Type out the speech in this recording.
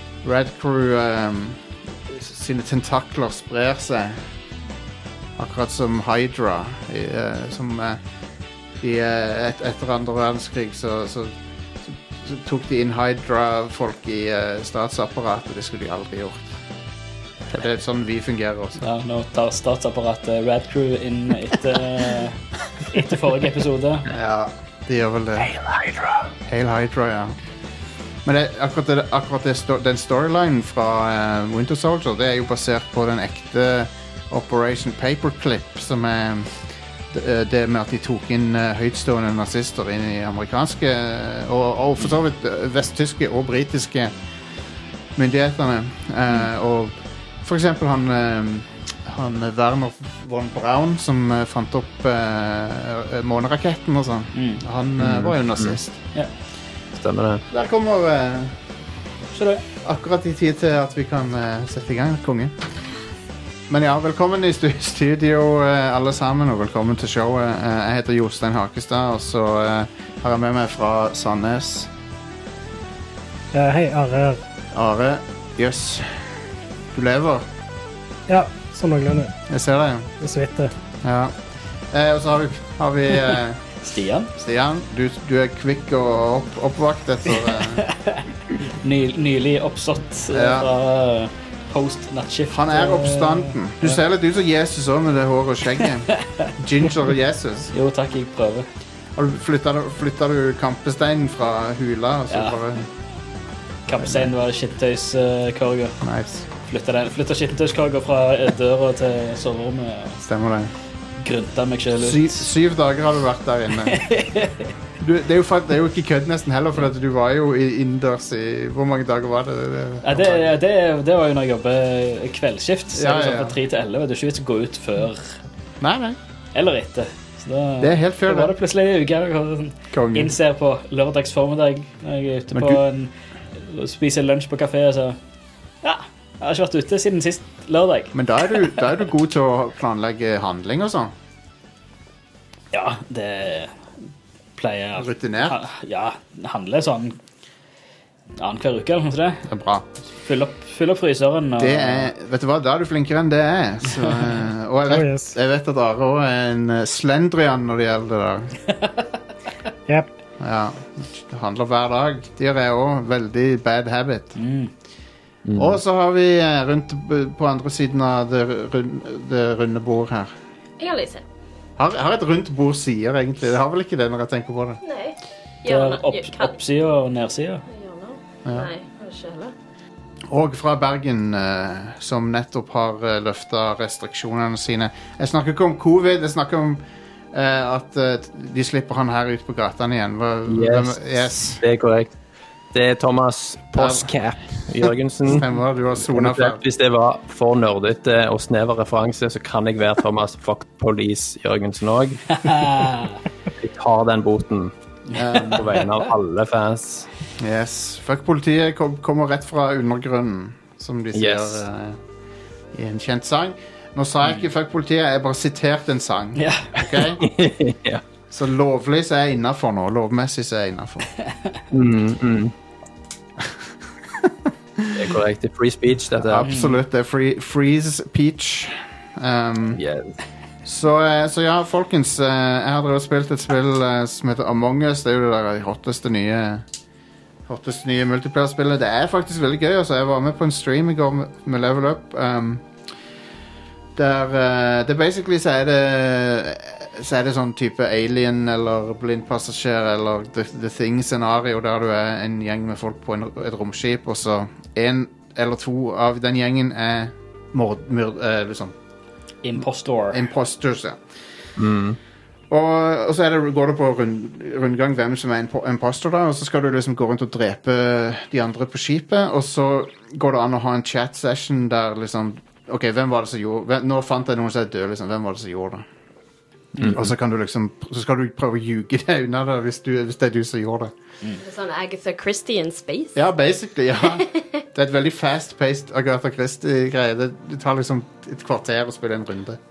Rad Crew um, sine tentakler sprer seg. Akkurat som Hydra. I, eh, som eh, i, eh, et, etter andre verdenskrig så, så, så, så tok de inn Hydra-folk i eh, statsapparatet. Det skulle de aldri gjort. Og det er sånn vi fungerer også. Ja, nå tar statsapparatet Rad Crew inn etter, etter forrige episode. Ja, det gjør vel det. Hail Hydra. Hail Hydra, ja. Men det, akkurat, det, akkurat det, sto- den storylinen fra eh, Winter Soldier det er jo basert på den ekte Operation Paperclip, som er d- eh, det med at de tok inn eh, høytstående nazister inn i amerikanske eh, og, og for så vidt eh, vesttyske og britiske myndighetene. Eh, Og for eksempel han, eh, han Werner von Braun, som eh, fant opp eh, måneraketten og sånn, Mm. han eh, var jo nazist. Stemmer det. Der kommer eh, Så det. akkurat i tid til at vi kan eh, sette i gang, konge. Men ja, velkommen i stu- studio, eh, alle sammen, og velkommen til showet. Eh, jeg heter Jostein Hakestad, og så eh, har jeg med meg fra Sandnes Ja, Eh, hei, Are her. Are. Jøss. Du lever. Ja, sånn noenlunde. Jeg ser deg. Det svitter. Ja. Eh, og så har vi, har vi eh, Stian. Stian. Du, du er kvikk og opp, oppvakt etter eh, Ny, nylig oppstått eh, Ja. fra eh, post nattskift. Han er oppstanden. Du ser litt ut som Jesus òg med det håret og skjegget. Ginger Jesus. Jo takk, jeg prøver. Har du flytta, flytta du kampesteinen fra hula? og Så Ja. bare, Kappstein var skittøyskorga. nice. Flytta den- flytta skittøyskorga fra eh, døra til soverommet og Stemmer det. grynta meg sjøl ut. Syv, syv dager har du vært der inne. Du, det, er jo, fakt- det er jo ikke kødd nesten heller, for at du var jo i- innendørs i Hvor mange dager var det? Ja, det, det, det var jo når jeg jobber kveldsskift. Så Ja, er det ja, sånn ja. fra 3 til 11. Det er ikke vits å gå ut før Nei, nei. eller etter. Så da, Det er helt fair, da var det. det plutselig en uke. og sånn, Kongen. Innser på lørdags formiddag når jeg er ute Mm. Men på du- en og Spiser lunsj på kafé og så Ja, jeg har ikke vært ute siden sist lørdag. Men da er, du, da er du god til å planlegge handling og sånn. Ja, det pleier jeg alltid- Rutinert. Ha- Ja, handler sånn annenhver uke eller noe sånt. Det er bra. Fyll opp, fyll opp fryseren og Det Ah. er, vet du hva, Da er du flinkere enn det jeg er. Så, eh, og jeg Oh, vet, yes. jeg vet at Are òg er en eh, slendrian når det gjelder det. der. Jep. Ja, det handler hver dag. De er òg veldig bad habit. Mm. Og så har vi eh, rundt b- på andre siden av det, rund, det runde bord her. Jeg har lyset. Har, har et rundt bord sider, egentlig? Det har vel ikke det når jeg tenker på det. Nei. Det er Hjørne- opp, kan- oppsida og nedsida. Hjørne? Ja. Nei, har det ikke heller. Og fra Bergen, eh, som nettopp har uh, løfta restriksjonene sine. Jeg snakker ikke om covid, jeg snakker om eh, at eh, de slipper han her ut på gatene igjen. Hva- Yes. hvem- yes. Det er korrekt. Det er Thomas Poscap Jørgensen. Stemmer, du har sona ferdig. Hvis det var for nerdete og snever referanse, så kan jeg være Thomas Fuck Police Jørgensen òg. Jeg tar den boten på vegne av alle fans. Yes. Fuck politiet kom, kommer rett fra undergrunnen, som de sier Yes. eh, i en kjent sang. Nå sa jeg ikke fuck politiet, jeg bare siterte en sang. Ja. ok? Ja. Så lovlig så er jeg innafor nå. Lovmessig så er jeg innafor. Mm, mm. Det er korrekt. Det er free speech, dette. her. Absolutt. Det er free, freeze peach. Um, Yeah. så, eh, så ja, folkens. eh, Jeg har drevet og spilt et spill eh, som heter Among us. Det er jo det der hotteste nye Hotteste nye multiplayer-spillet. Det er faktisk veldig gøy. Altså. Jeg var med på en stream i går med- med Level Up. Um, der eh, det basically så er det Så er det sånn type alien eller blindpassasjer eller The, the Thing-scenario der du er en gjeng med folk på en, et romskip, og så en eller to av den gjengen er mord... mord eh, liksom Impostor. Imposters, ja. Mm. Og, og så er det, går det på rund, rundgang hvem som er impo- imposter, da, og så skal du liksom gå rundt og drepe de andre på skipet. Og så går det an å ha en chat session der liksom OK, hvem var det som gjorde hvem, Nå fant jeg noen som er død, liksom. Hvem var det som gjorde det? Og så kan du liksom Så skal du prøve å ljuge deg unna det hvis, du, hvis det er du som gjorde det. Det er Sånn Agatha Christie in space. Ja, basically, ja. Det er et veldig fast-paced Agatha Christie-greie. Det, det tar liksom et kvarter å spille en runde.